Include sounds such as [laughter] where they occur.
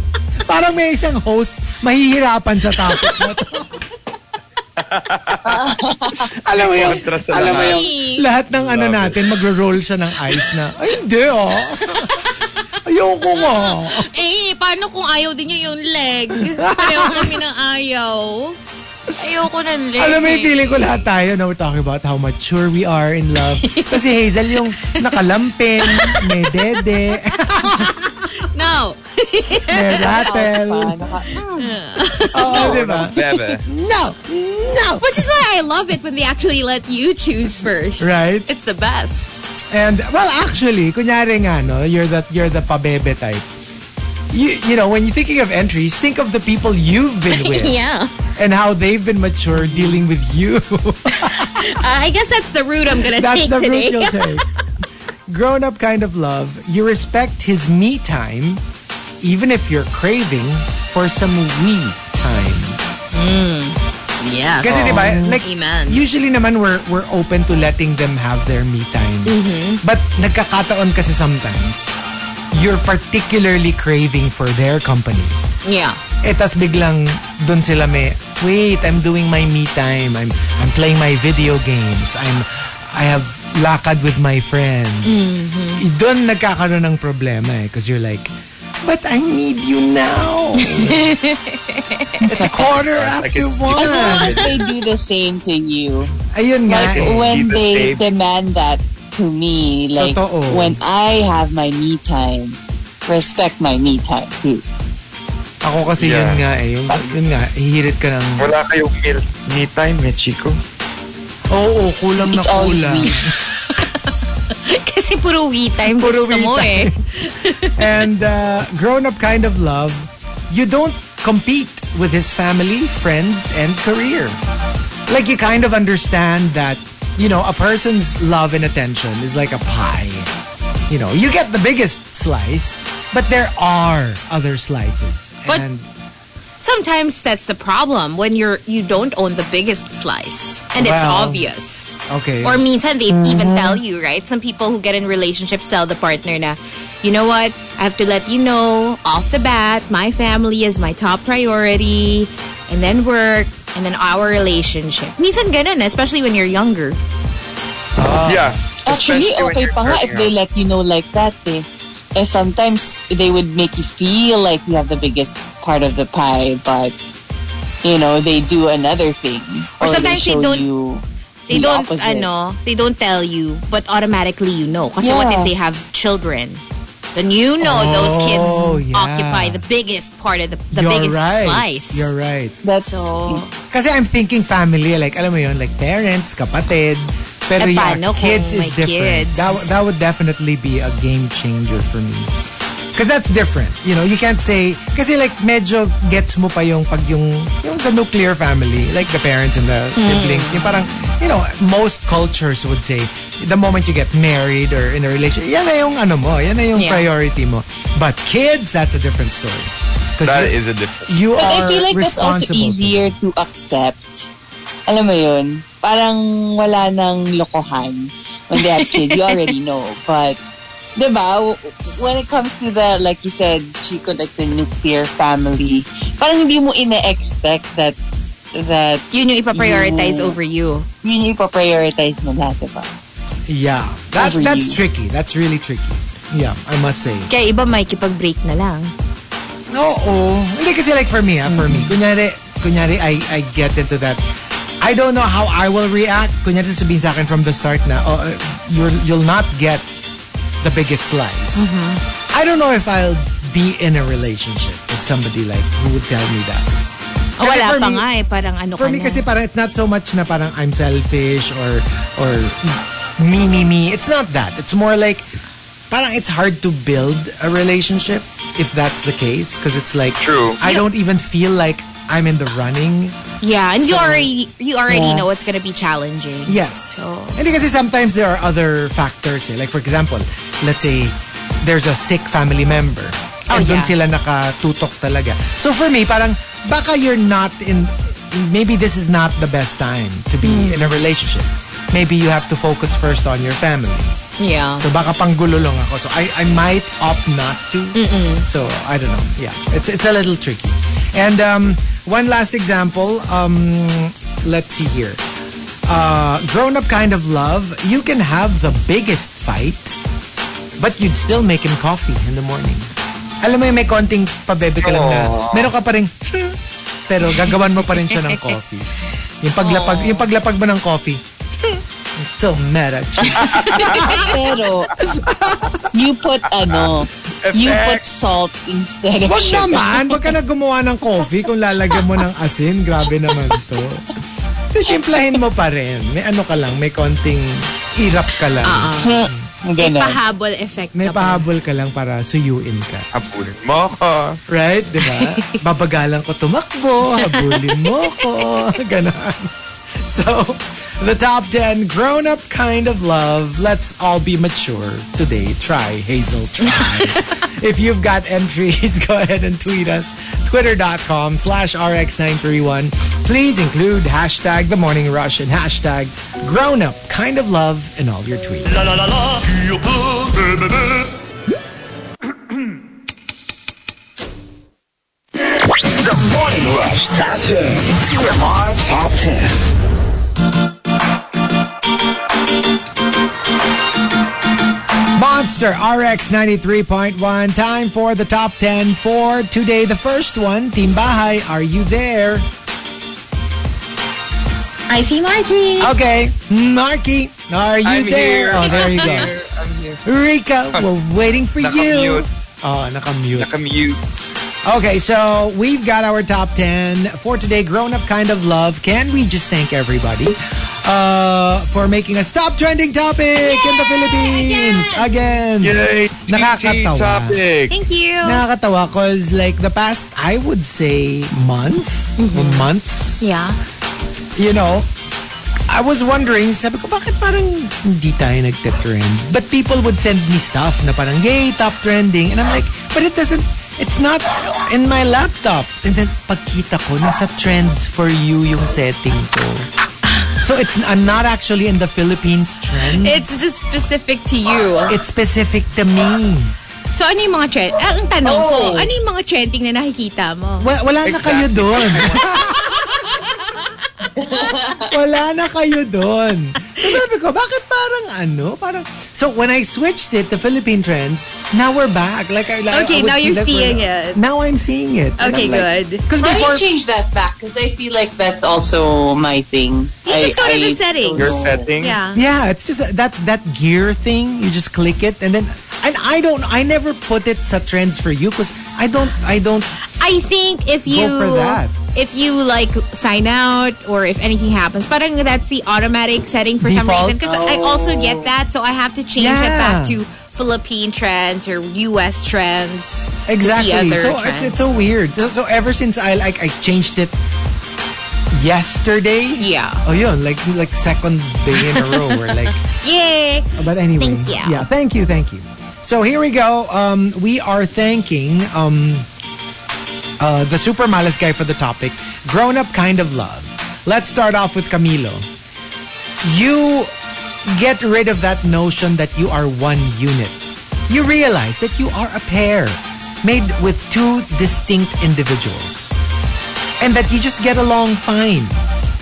Parang may isang host mahihirapan sa topic na to. [laughs] alam mo yun, Kontra sa alam mo lahat. yun, lahat ng ano Love it. natin, magro-roll siya ng eyes na, ay hindi oh. [laughs] Ayoko nga. Eh, paano kung ayaw din niya yung leg? Pareho kami ng ayaw. Ayoko ng leg. Alam mo, eh. yung feeling ko lahat tayo na we're talking about how mature we are in [laughs] love. Kasi Hazel yung nakalampin, may dede. No. [laughs] Red Latin. Pa, [laughs] naka- Oo, Oh, di ba? Oh, Bebe. No! No! Which is why I love it when they actually let you choose first. Right? It's the best. And well, actually, kunyari nga, no, you're the you're the pabebe type. You you know, when you're thinking of entries, think of the people you've been with [laughs] Yeah. and how they've been mature dealing with you. Uh, I guess that's the route I'm gonna That's take the route today. [laughs] you'll take. Grown up kind of love. You respect his me time, even if you're craving for some we time. yeah. Kasi di ba, like, Mm. Oh. Amen. usually naman we're, we're open to letting them have their me time. Mm-hmm. But nagkakataon kasi sometimes, you're particularly craving for their company. Yeah. Eh, tas biglang dun sila may, wait, I'm doing my me time. I'm, I'm playing my video games. I'm, I have lakad with my friends. Mm-hmm. Doon nagkakaroon ng problema eh. Because you're like, but I need you now. [laughs] it's a quarter Like after it's- one. As long as they do the same to you. Ayun nga Like eh. when Be the they same. demand that to me, like Totoo. when I have my me time, respect my me time too. Ako kasi yun Yeah. nga eh. Yung, yun nga, hihirit ka ng, Wala kayong meal. Me time, eh, Chico. oo, oh, kulang na It's always kulang. me. Kasi puro we time Puro gusto we mo time. eh. And uh, grown-up kind of love, you don't compete with his family, friends, and career. Like you kind of understand that, you know, a person's love and attention is like a pie. You know, you get the biggest slice, but there are other slices. But- and Sometimes that's the problem when you're you don't own the biggest slice and it's Well, obvious. okay. Or minsan they even tell you, right? Some people who get in relationships tell the partner na, you know what? I have to let you know off the bat, my family is my top priority, and then work, and then our relationship. Minsan ganun, eh, especially when you're younger. Ah. yeah. Actually, Especially when okay you're pa nga if growing they let up. you know like that eh. Eh, sometimes they would make you feel like you have the biggest part of the pie, but you know, they do another thing. Or sometimes they show don't- you They the don't, opposite. ano, they don't tell you, but automatically you know. Kasi what Yeah. if they have children? Then you know those kids Oh, yeah. occupy the biggest part of the, the You're biggest right. slice. You're right. That's so, Kasi I'm thinking family, like, alam mo yun, like parents, kapatid. Pero Eh, yeah, paano kung kids is may different. kids? That, that would definitely be a game changer for me. Because that's different. You know, you can't say, kasi like medyo gets mo pa yung pag yung, yung the nuclear family, like the parents and the Hmm. siblings. Yung parang, you know, most cultures would say, the moment you get married or in a relationship, yan na yung ano mo, yan na yung Yeah. priority mo. But kids, that's a different story. That Because is a different. you, you But are I feel like that's also responsible. for easier to accept. Alam mo yun? Parang wala nang lokohan when they have kids. You already [laughs] know. But, di ba, w- when it comes to the, like you said, Chico, like the nuclear family, parang hindi mo ina-expect that that yun yung ipaprioritize You- over you. yun yung ipaprioritize mo na, diba? di ba? [laughs] Yeah. That, Over that's you. tricky. That's really tricky. Yeah, I must say. Kaya iba may kipag-break na lang. Oo. Hindi kasi like for me, ah, for me. Kunyari, kunyari, I, I get into that. I don't know how I will react. Kunyari sabihin sa akin from the start na, oh, uh, you're, you'll not get the biggest slice. I don't know if I'll be in a relationship with somebody like who would tell me that. Oh, Kasi wala for pa me- nga eh, parang ano For ka me na. kasi parang it's not so much na parang I'm selfish or or me me me. It's not that. It's more like parang it's hard to build a relationship if that's the case because it's like True. I You- don't even feel like I'm in the running. yeah, and you So- already you already Yeah. know it's gonna be challenging. Yes. So, And kasi sometimes there are other factors. Eh. Like for example, let's say there's a sick family member. and Oh, dun yeah. sila nakatutok talaga. So for me, parang baka you're not in, maybe this is not the best time to be Hmm. in a relationship. Maybe you have to focus first on your family. yeah. So baka panggulo lang ako. So I, I might opt not to. So I don't know. Yeah. It's, it's a little tricky. And um, one last example. Um, let's see here. Uh, grown up kind of love. You can have the biggest fight, but you'd still make him coffee in the morning. Alam mo yung may konting pabebe ka lang na meron ka pa rin "Hmm," pero gagawan mo pa rin siya ng coffee. Yung paglapag, yung paglapag mo ng coffee. I'm still mad at you. Pero, you put ano, you put Effects. salt instead of Wag sugar. naman! Wag ka na gumawa ng coffee kung lalagyan mo ng asin. Grabe naman to. Titimplahin mo pa rin. May ano ka lang, may konting irap ka lang. Ganun. Pahabol effect. May ka pa. pahabol ka lang para suyuin ka. Habulin mo ko. Right? Di ba? Babagalan ko tumakbo, habulin mo ko. [laughs] Ganon. So, the top 10 grown-up kind of love. Let's all be mature today. Try, Hazel, try. if you've got entries, [laughs] go ahead and tweet us. Twitter.com slash RX931. Please include hashtag The Morning Rush and hashtag grown-up kind of love in all your tweets. E, Morning Rush Top 10. TMR Top 10. Monster RX 93.1. Time for the top 10 for today. The first one, Team Bahay, are you there? I see Marjorie. Okay, Marky, are you I'm there? here. Oh, there you go. I'm here. [laughs] Rika, we're waiting for you. Nakamute. Oh, nakamute. Nakamute. Okay, so we've got our top 10 for today. Grown up kind of love. Can we just thank everybody uh, for making us top trending topic in the Philippines again? Yay! Nakakatawa. TT Topic. Thank you. Nakakatawa cause like the past, I would say months, months, Yeah. you know, I was wondering, sabi ko, bakit parang hindi tayo nagte-trend? But people would send me stuff na parang, yay, top trending. And I'm like, but it doesn't, it's not in my laptop. And then pagkita ko, nasa trends for you yung setting ko. So it's, I'm not actually in the Philippines trend. It's just specific to you. It's specific to me. So ano yung mga trend? Ah, ang tanong ko, Oh. ano yung mga trending na nakikita mo? Wa- wala na kayo doon. wala na kayo doon. So sabi ko, bakit parang ano? Parang, so when I switched it to Philippine trends, now we're back. Like, I, like, Okay, I would now see you're that seeing we're- it. Now I'm seeing it. Okay, good. Because Why before, don't you change that back? Because I feel like that's also my thing. You just I- go to the I settings. don't Your know. setting. Yeah. yeah, it's just that that gear thing. You just click it, and then and I don't. I never put it sa trends for you because I don't. I don't. I think if you for that. if you like sign out or if anything happens, parang that's the automatic setting for some Default? Oh. reason. Because I also get that, so I have to change it back Yeah. to Philippine trends or U.S. trends. Exactly. To see other so trends. it's it's so weird. So, so ever since I like I changed it yesterday. Yeah. Oh yun, like like second day in a row or [laughs] like Yay! but anyway. Thank you. Yeah, thank you, thank you. So here we go. Um we are thanking um uh the super malas guy for the topic. Grown up kind of love. Let's start off with Camilo. You get rid of that notion that you are one unit. You realize that you are a pair made with two distinct individuals and that you just get along fine.